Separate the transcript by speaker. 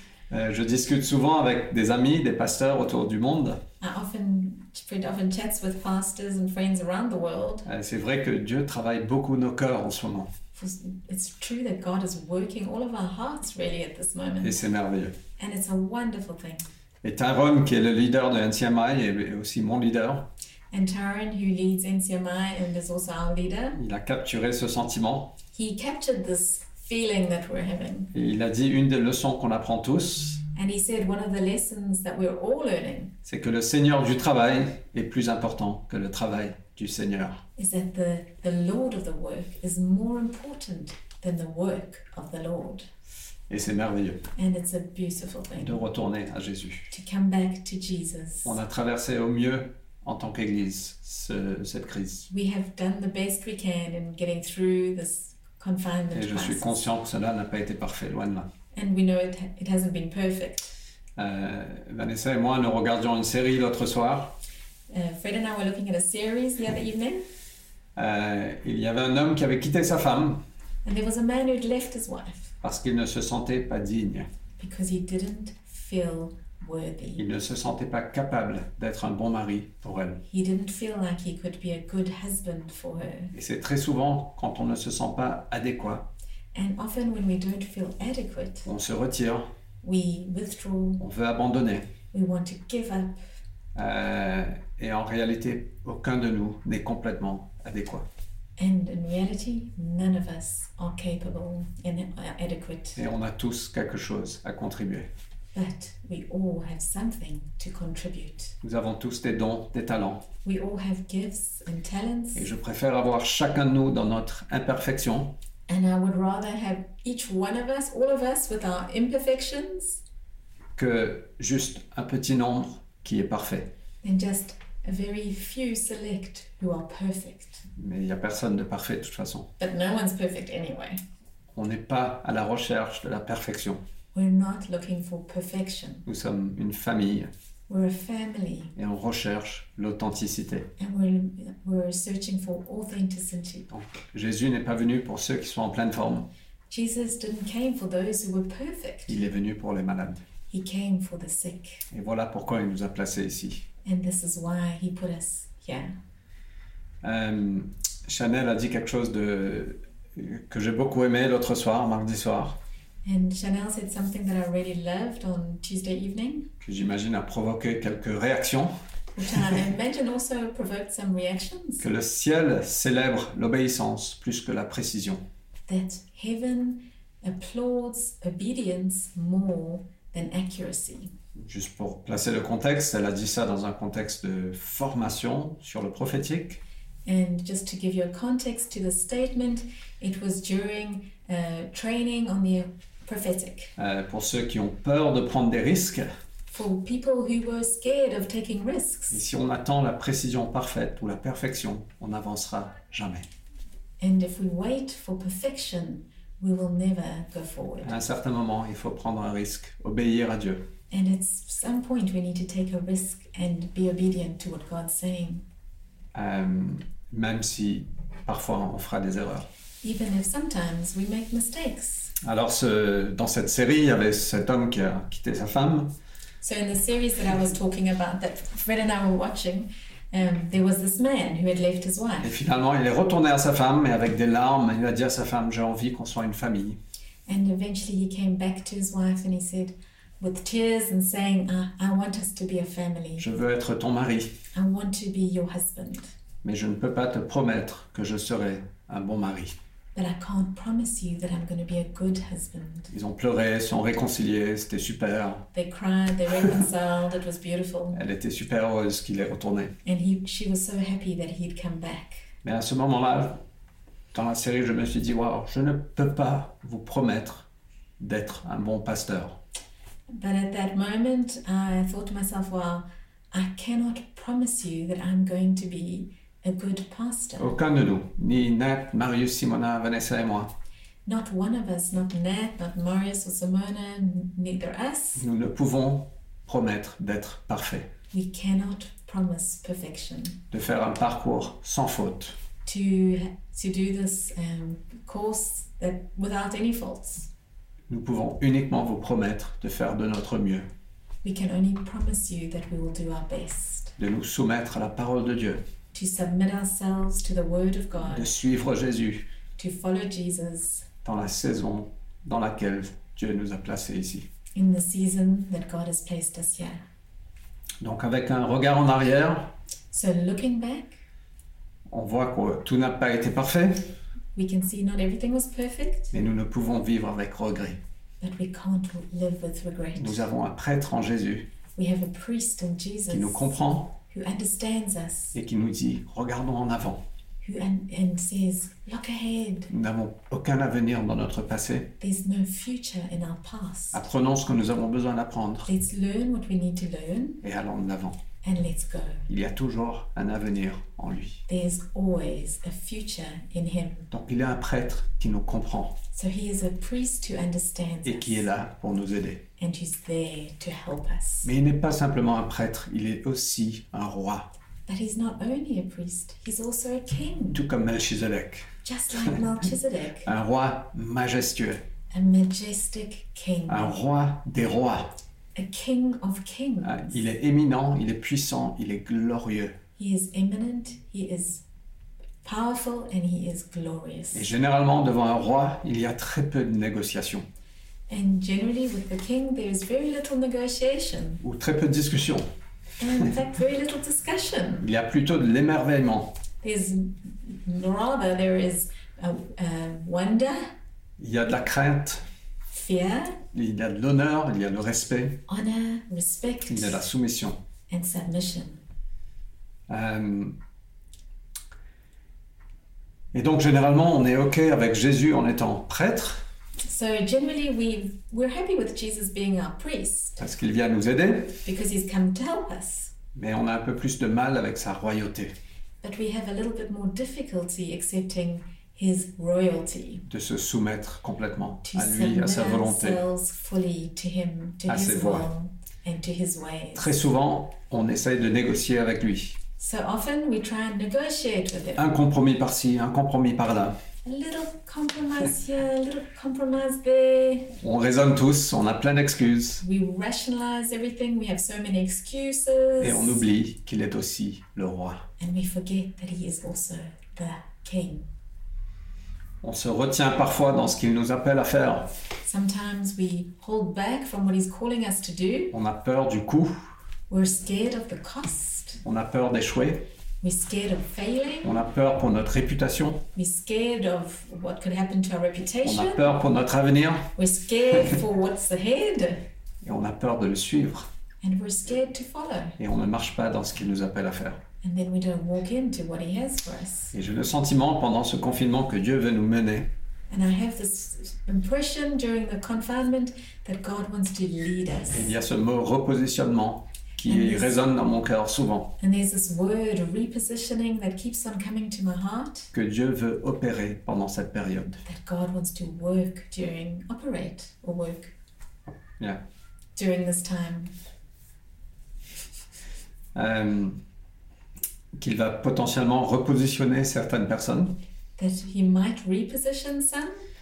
Speaker 1: Euh, je discute souvent avec des amis, des pasteurs autour du monde.
Speaker 2: I often Fred often chats with pastors and friends around the world.
Speaker 1: Euh, c'est vrai que Dieu travaille beaucoup nos cœurs en ce moment,
Speaker 2: It's true that God is working all of our hearts really at this moment.
Speaker 1: et c'est merveilleux.
Speaker 2: And it's a wonderful thing.
Speaker 1: Et Tyrone, qui est le leader de NCMI et et aussi mon leader,
Speaker 2: And Taran, who leads NCMI and is also our leader,
Speaker 1: il a capturé ce sentiment.
Speaker 2: he captured this feeling that we're having.
Speaker 1: Et il a dit une des leçons qu'on apprend tous,
Speaker 2: And he said one of the lessons that we're all learning
Speaker 1: c'est que le Seigneur du travail est plus important que le travail du Seigneur.
Speaker 2: is that the, the Lord of the work is more important than the work of the Lord.
Speaker 1: Et c'est merveilleux
Speaker 2: And it's a beautiful
Speaker 1: de
Speaker 2: thing
Speaker 1: retourner à Jésus.
Speaker 2: to come back to Jesus.
Speaker 1: On a traversé au mieux en tant qu'Église ce- cette crise.
Speaker 2: We have done the best we can in getting through this confinement
Speaker 1: Et je suis
Speaker 2: crisis.
Speaker 1: conscient que cela n'a pas été parfait, loin de là.
Speaker 2: And we know it, it hasn't been perfect.
Speaker 1: Euh, Vanessa et moi, nous regardions une série l'autre soir.
Speaker 2: Uh, Fred and I were looking at a series the other evening,
Speaker 1: Euh, il y avait un homme qui avait quitté sa femme
Speaker 2: and there was a man who'd left his wife
Speaker 1: parce qu'il ne se sentait pas digne.
Speaker 2: because he didn't feel worthy.
Speaker 1: Il ne se sentait pas capable d'être un bon mari pour elle.
Speaker 2: He didn't feel like he could be a good husband for her.
Speaker 1: Et c'est très souvent quand on ne se sent pas adéquat,
Speaker 2: And often, when we don't feel adequate,
Speaker 1: on se retire,
Speaker 2: we withdraw,
Speaker 1: on veut abandonner.
Speaker 2: We want to give up,
Speaker 1: Euh, et en réalité, aucun de nous n'est complètement adéquat.
Speaker 2: and in reality, none of us are capable and are adequate.
Speaker 1: Et on a tous quelque chose à contribuer.
Speaker 2: But we all have something to contribute.
Speaker 1: Nous avons tous des dons, des talents.
Speaker 2: We all have gifts and talents,
Speaker 1: Et je préfère avoir chacun de nous dans notre imperfection
Speaker 2: and I would rather have each one of us, all of us, with our imperfections
Speaker 1: que juste un petit nombre qui est parfait.
Speaker 2: than just a very few select who are perfect.
Speaker 1: Mais il n'y a personne de parfait de toute façon.
Speaker 2: But no one's perfect anyway.
Speaker 1: On n'est pas à la recherche de la perfection.
Speaker 2: We're not looking for perfection.
Speaker 1: Nous sommes une famille
Speaker 2: We're a family
Speaker 1: et on recherche l'authenticité.
Speaker 2: and we're, we're searching for authenticity.
Speaker 1: Donc, Jésus n'est pas venu pour ceux qui sont en pleine forme.
Speaker 2: Jesus didn't came for those who were perfect.
Speaker 1: Il est venu pour les malades.
Speaker 2: He came for the sick.
Speaker 1: Et voilà pourquoi il nous a placés ici.
Speaker 2: And this is why he put us here.
Speaker 1: Euh, Chanel a dit quelque chose de... que j'ai beaucoup aimé l'autre soir, mardi soir,
Speaker 2: And Chanel said something that I really loved on Tuesday evening,
Speaker 1: que j'imagine a provoqué quelques réactions.
Speaker 2: which I imagine also provoked some reactions.
Speaker 1: Que le ciel célèbre l'obéissance plus que la précision.
Speaker 2: That heaven applauds obedience more than accuracy.
Speaker 1: Juste pour placer le contexte, elle a dit ça dans un contexte de formation sur le prophétique.
Speaker 2: And just to give you a context to the statement, it was during uh, training on the prophetic.
Speaker 1: Euh, pour ceux qui ont peur de prendre des risques,
Speaker 2: For people who were scared of taking risks.
Speaker 1: et si on attend la précision parfaite ou la perfection, on n'avancera jamais.
Speaker 2: And if we wait for perfection, we will never go forward.
Speaker 1: À un certain moment, il faut prendre un risque, obéir à Dieu.
Speaker 2: And at some point, we need to take a risk and be obedient to what God's saying,
Speaker 1: Euh, même si parfois on fera des erreurs.
Speaker 2: even if sometimes we make mistakes.
Speaker 1: Alors ce- dans cette série, il y avait cet homme qui a quitté sa femme
Speaker 2: So, in the series that I was talking about, that Fred and I were watching, um, there was this man who had left his
Speaker 1: et
Speaker 2: wife,
Speaker 1: finalement il est retourné à sa femme et avec des larmes il a dit à sa femme j'ai envie qu'on soit une famille.
Speaker 2: and eventually he came back to his wife and he said, with tears and saying, I, I want us to be a family.
Speaker 1: Je veux être ton mari
Speaker 2: I want to be your husband,
Speaker 1: mais je ne peux pas te promettre que je serai un bon mari.
Speaker 2: but I can't promise you that I'm going to be a good husband.
Speaker 1: Ils ont pleuré, se sont réconciliés, c'était super.
Speaker 2: They cried, they reconciled, it was beautiful.
Speaker 1: Elle était super heureuse qu'il est retourné.
Speaker 2: And he she was so happy that he'd come back.
Speaker 1: Mais à ce moment-là, dans la série, je me suis dit waouh, je ne peux pas vous promettre d'être un bon pasteur.
Speaker 2: But at that moment I thought to myself, well, I cannot promise you that I'm going to be a good pastor.
Speaker 1: Aucun de nous, ni Nat, Marius, Simona, Vanessa et moi,
Speaker 2: Not one of us, not Nat, not Marius or Simona, neither us,
Speaker 1: nous ne pouvons promettre d'être parfaits,
Speaker 2: we cannot promise perfection.
Speaker 1: de faire un parcours sans faute.
Speaker 2: To to do this um, course that without any faults.
Speaker 1: Nous pouvons uniquement vous promettre de faire de notre mieux,
Speaker 2: We can only promise you that we will do our best.
Speaker 1: de nous soumettre à la parole de Dieu,
Speaker 2: To submit ourselves to the word of God.
Speaker 1: de suivre Jésus
Speaker 2: to follow Jesus
Speaker 1: dans la saison dans laquelle Dieu nous a placés ici.
Speaker 2: in the season that God has placed us here.
Speaker 1: Donc avec un regard en arrière,
Speaker 2: So, looking back,
Speaker 1: on voit que tout n'a pas été parfait,
Speaker 2: we can see not everything was perfect,
Speaker 1: mais nous ne pouvons vivre avec regret.
Speaker 2: but we can't live with regret.
Speaker 1: Nous avons un prêtre en Jésus
Speaker 2: We have a priest in
Speaker 1: qui nous
Speaker 2: Jesus
Speaker 1: comprend
Speaker 2: who understands us
Speaker 1: et qui nous dit, regardons en avant.
Speaker 2: who and, and says, Look ahead,
Speaker 1: Nous n'avons aucun avenir dans notre passé.
Speaker 2: there's no future in our past.
Speaker 1: Apprenons ce que nous avons besoin d'apprendre
Speaker 2: Let's learn what we need to learn
Speaker 1: et allons de l'avant.
Speaker 2: and let's go.
Speaker 1: Il y a toujours un avenir en lui.
Speaker 2: There's always a future in Him.
Speaker 1: Donc il y a un prêtre qui nous comprend
Speaker 2: So, He is a priest who understands
Speaker 1: et qui est
Speaker 2: us
Speaker 1: là pour nous aider.
Speaker 2: and who's there to help us.
Speaker 1: Mais il n'est pas simplement un prêtre, il est aussi un roi,
Speaker 2: But he's not only a priest, he's also a king,
Speaker 1: tout comme Melchizedek,
Speaker 2: just like Melchizedek,
Speaker 1: un roi majestueux,
Speaker 2: a majestic king,
Speaker 1: un roi des rois.
Speaker 2: a king of kings.
Speaker 1: Ah, Il est éminent, il est puissant, il est glorieux.
Speaker 2: He is eminent, he is powerful, and he is
Speaker 1: Et
Speaker 2: glorious.
Speaker 1: généralement, devant un roi, il y a très peu de négociations.
Speaker 2: And generally, with the king, there's very little negotiation.
Speaker 1: ou très peu de discussion.
Speaker 2: And in fact, very little discussion.
Speaker 1: Il y a plutôt de l'émerveillement.
Speaker 2: There's rather, there is a, a wonder,
Speaker 1: Il y a de la crainte,
Speaker 2: fear,
Speaker 1: il y a de l'honneur, il y a le respect,
Speaker 2: honor, respect,
Speaker 1: il y a la soumission.
Speaker 2: and submission.
Speaker 1: Euh, Et donc généralement, on est OK avec Jésus en étant prêtre,
Speaker 2: So generally, we we're happy with Jesus being our priest
Speaker 1: parce qu'il vient nous aider,
Speaker 2: because he's come to help us.
Speaker 1: mais on a un peu plus de mal avec sa royauté,
Speaker 2: But we have a little bit more difficulty accepting his royalty
Speaker 1: de se soumettre complètement
Speaker 2: to
Speaker 1: à lui, à
Speaker 2: submit
Speaker 1: sa volonté.
Speaker 2: ourselves fully to him, to
Speaker 1: À ses
Speaker 2: his
Speaker 1: voies.
Speaker 2: will, and to his ways.
Speaker 1: Très souvent, on essaye de négocier avec lui.
Speaker 2: So often we try and negotiate with him.
Speaker 1: Un compromis par-ci, un compromis par-là.
Speaker 2: A little compromise here, a little compromise there.
Speaker 1: On raisonne tous, on a plein d'excuses,
Speaker 2: We rationalize everything. We have so many excuses.
Speaker 1: et on oublie qu'il est aussi le roi.
Speaker 2: And we forget that he is also the king.
Speaker 1: On se retient parfois dans ce qu'il nous appelle à faire.
Speaker 2: Sometimes we hold back from what he's calling us to do.
Speaker 1: On a peur du coup,
Speaker 2: We're scared of the cost.
Speaker 1: on a peur d'échouer,
Speaker 2: We're scared of failing.
Speaker 1: on a peur pour notre réputation,
Speaker 2: We're scared of what could happen to our
Speaker 1: on a
Speaker 2: reputation.
Speaker 1: peur pour notre avenir,
Speaker 2: We're scared for what's ahead.
Speaker 1: et on a peur de le suivre,
Speaker 2: And we're scared to follow.
Speaker 1: et on ne marche pas dans ce qu'il nous appelle à faire.
Speaker 2: And then we don't walk into what he has for us.
Speaker 1: Et j'ai le sentiment pendant ce confinement que Dieu veut nous mener
Speaker 2: And I have this impression during the confinement that God wants to lead
Speaker 1: Et Il
Speaker 2: us.
Speaker 1: y a ce mot repositionnement qui
Speaker 2: Mhm.
Speaker 1: résonne dans mon cœur souvent,
Speaker 2: And there's this word repositioning that keeps on coming to my heart
Speaker 1: que Dieu veut opérer pendant cette période.
Speaker 2: that God wants to work during, operate or work
Speaker 1: Yeah.
Speaker 2: during this time.
Speaker 1: Euh, qu'il va potentiellement repositionner certaines personnes.
Speaker 2: That He might reposition some.